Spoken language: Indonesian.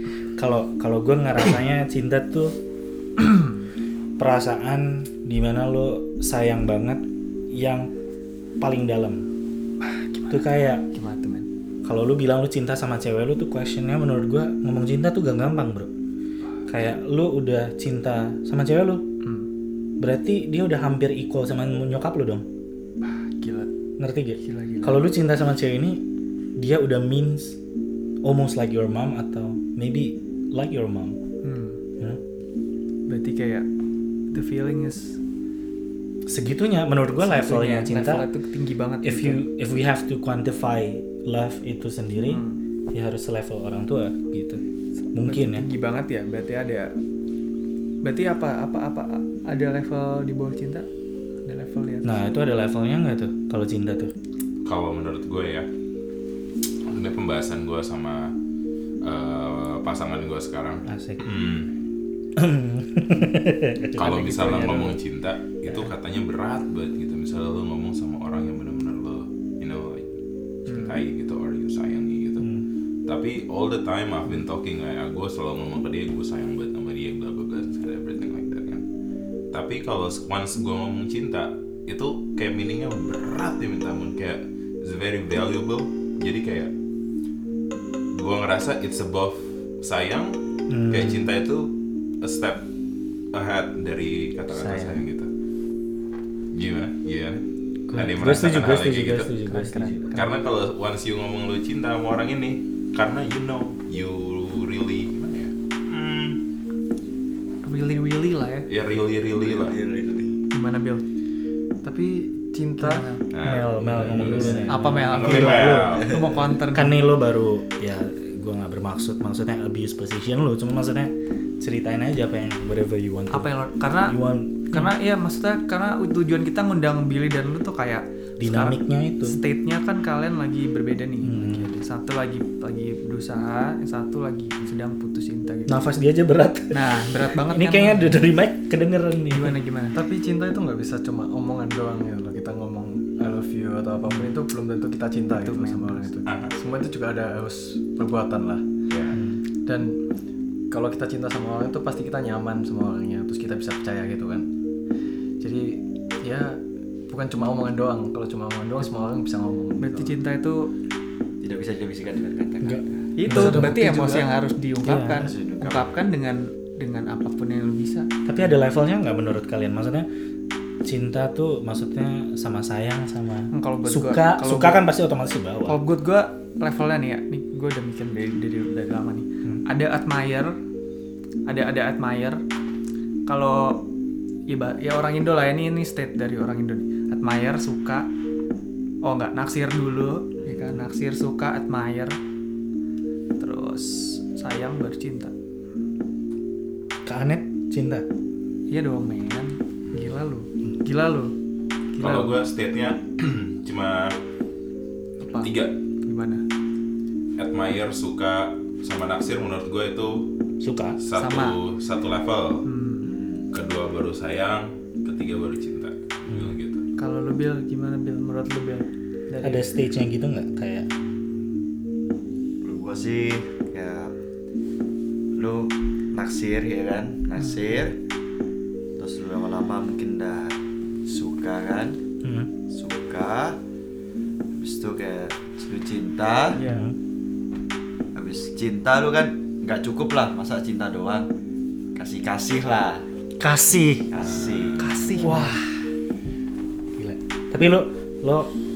kalau kalau gue ngerasanya cinta tuh perasaan dimana lo sayang banget yang paling dalam itu kayak gimana tuh men kalau lu bilang lu cinta sama cewek lu tuh questionnya menurut gua ngomong cinta tuh gak gampang bro kayak lu udah cinta sama cewek lu Hmm. berarti dia udah hampir equal sama nyokap lu dong Ah, gila ngerti gak? gila gila kalau lu cinta sama cewek ini dia udah means almost like your mom atau maybe like your mom Hmm, you know? berarti kayak the feeling is segitunya menurut gua levelnya cinta levelnya tuh tinggi banget if gitu. you if we have to quantify love itu sendiri Hmm. ya harus level orang tua gitu mungkin ya tinggi banget ya berarti ada berarti apa apa apa ada level di bawah cinta ada level ya? di atas Nah, itu ada levelnya nggak tuh kalau cinta tuh? kalau menurut gue ya ini pembahasan gue sama eh, pasangan gue sekarang Asik. Hmm. kalau misalnya ngomong cinta itu katanya berat banget gitu misalnya lo ngomong sama orang yang benar-benar lo you know like, cintai gitu or you sayangi gitu tapi all the time I've been talking kayak gue selalu ngomong ke dia gue sayang banget sama dia bla bla bla and everything like that kan tapi kalau once gue ngomong cinta itu kayak meaningnya berat ya minta ampun kayak it's very valuable jadi kayak gue ngerasa it's above sayang Hmm. kayak cinta itu a step ahead dari kata-kata sayang. gitu gimana gimana ada yang Gue merasakan setuju, gue hal yang kayak setuju, gue gitu? setuju, gue setuju. karena kalau once you ngomong lu cinta sama orang ini karena you know you really gimana ya hmm, really really lah ya ya really really lah gimana Bill Tapi cinta Mel, Mel ngomong dulu nih. apa Mel aku Mel. lu mau counter Kan nih lo baru, ya gue nggak bermaksud, maksudnya abuse position lo, cuma maksudnya ceritain aja apa yang whatever you want. to- apa yang lo- karena you want karena ya maksudnya karena tujuan kita ngundang Billy dan lu tuh kayak sekarang- dinamiknya itu. state-nya kan kalian lagi berbeda nih lagi ada satu lagi lagi berusaha yang satu lagi sedang putus cinta gitu nah, Nafas dia aja berat. berat banget Ini kan? kayaknya dari- dari mic kedengeran nih. gimana gimana tapi cinta itu nggak bisa cuma omongan doang ya kalau kita ngomong I love you atau apapun itu belum tentu kita cinta gitu sama orang itu semua itu juga ada harus perbuatan lah Iya. dan kalau kita cinta sama orang itu pasti kita nyaman sama orangnya terus kita bisa percaya gitu kan jadi ya bukan cuma omongan doang kalau cuma omongan doang semua orang bisa ngomong gitu. berarti cinta itu Tidak bisa dibisikkan dengan kata-kata. itu berarti emosi yang Iya, harus diungkapkan ungkapkan dengan dengan apapun yang lu bisa Tapi ada levelnya nggak menurut kalian? Maksudnya cinta tuh maksudnya sama sayang sama Hmm, kalau buat suka gua- kalau suka kan pasti otomatis di bawah kalau buat gue levelnya nih ya nih gue udah mikir dari dari, dari lama nih ada admire ada ada admire kalau ya, ba- ya orang Indo lah ya, ini ini state dari orang Indo nih. admire suka oh nggak naksir dulu ya kan naksir suka admire terus sayang baru cinta ke Anet cinta iya dong men gila lu gila lu gila kalau lu. gue state nya cuma apa tiga gimana admire suka sama naksir menurut gue itu suka satu Sama. satu level hmm. kedua baru sayang ketiga baru cinta Bilang gitu kalau lu bil gimana bil menurut lu bil dari ada stage-nya gitu nggak kayak Kalau gua sih ya lu naksir ya kan, naksir. Terus lu lama-lama mungkin udah suka kan, hmm. suka. Habis itu kayak lu cinta, Iya. Hmm. habis cinta lu kan nggak cukup lah masa cinta doang kasih kasih lah kasih kasih kasih wah gila tapi lu lo